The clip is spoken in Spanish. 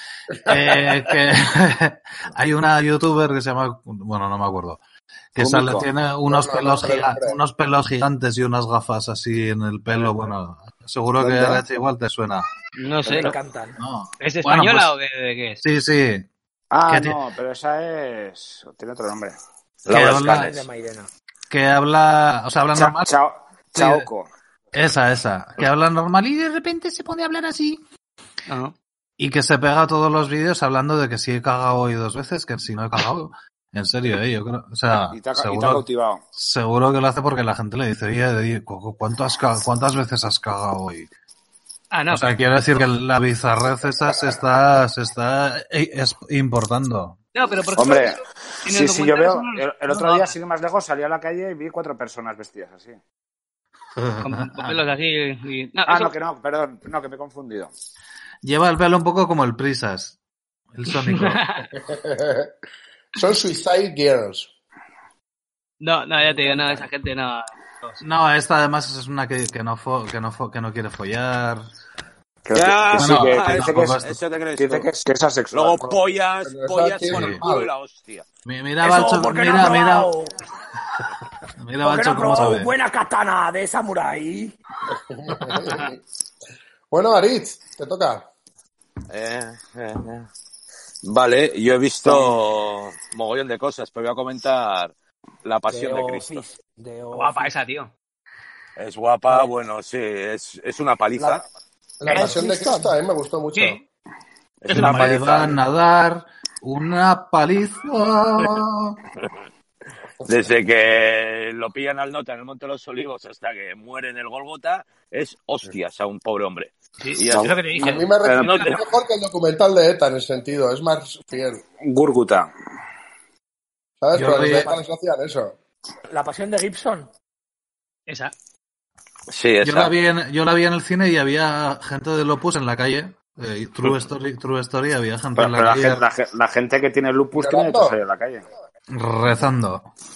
Eh, que hay una youtuber que se llama, bueno, no me acuerdo, que Kumiko. sale, tiene unos No, no, pelos, no, no, no, giga- no, no. unos pelos gigantes y unas gafas así en el pelo. Bueno, seguro que ¿Dónde? Arech igual te suena. No sé. Me ¿no? encantan. No. ¿Es Bueno, española pues, o qué, de qué es? Sí, sí. Ah, ¿Qué ti- no, pero esa es. Tiene otro nombre. Laura Que habla- Escanes. De Mairena. Que habla, o sea, habla Cha- normal. chao- Sí, Chaoko. Esa, esa. Que habla normal y de repente se pone a hablar así. No, no. Y que se pega a todos los vídeos hablando de que si he cagado hoy dos veces, que si no he cagado. En serio, eh, yo creo. O sea, Y te ha, ca- y te ha seguro, cautivado. seguro que lo hace porque la gente le dice, oye, oye, cu- cu- ¿cuánto has ca- ¿cuántas veces has cagado hoy? Ah, no. O sea, quiero decir que la bizarrez esa se está, se está eh, es- importando. no, pero por Hombre, ejemplo, en el Sí, sí, yo documental veo. eso no- El, el no otro lo día, hablan. sin ir más lejos, salí a la calle y vi cuatro personas vestidas así. Con, con pelos así. y- no, Ah, eso- no, que no, perdón, no, que me he confundido. Lleva el pelo un poco como el prisas. El Sónico. Son Suicide Girls. No, no, ya te digo, no, esa gente no. No, esta además es una que, que no, fo- que, no fo- que no quiere follar. Que- que sí, Bueno, que- ah, que dice que es- tampoco es- eso te crees Dice tú. que es- que es asexual. Luego pollas, Pero eso pollas tiene con el que- culo y la hostia. Mi- Mira, Balcho, porque mira, no ha mira, probado. mira, ¿Por qué no Balcho, ha cómo probado sabe. buena katana de samurái? Bueno, Aritz, te toca. Eh, eh, eh. Vale, yo he visto mogollón de cosas, pero voy a comentar la pasión de Cristo. Office, de Guapa Office. esa, tío. Es guapa, bueno, sí, es, es una paliza. La, la ¿Qué? pasión de Cristo a mí me gustó mucho. ¿Qué? Es Me una va a paliza. nadar una Ah. paliza. Desde que lo pillan al nota en el Monte de los Olivos hasta que muere en el Golgota, es hostias a un pobre hombre. Sí, Y es así- lo que te A dije. mí me resultó no te- mejor que el documental de ETA en el sentido, es más fiel. Gúrguta. ¿Sabes? Yo Pero los de río. ETA les hacían eso. La pasión de Gibson. Esa. Sí, Yo esa. la, vi en, yo la vi en el cine y había gente del Opus en la calle. Eh, true Story, True Story, había gente Pero, en la pero la, calle gente, la gen- la gente que tiene lupus tiene Llorando. derecho a salir a la calle. rezando.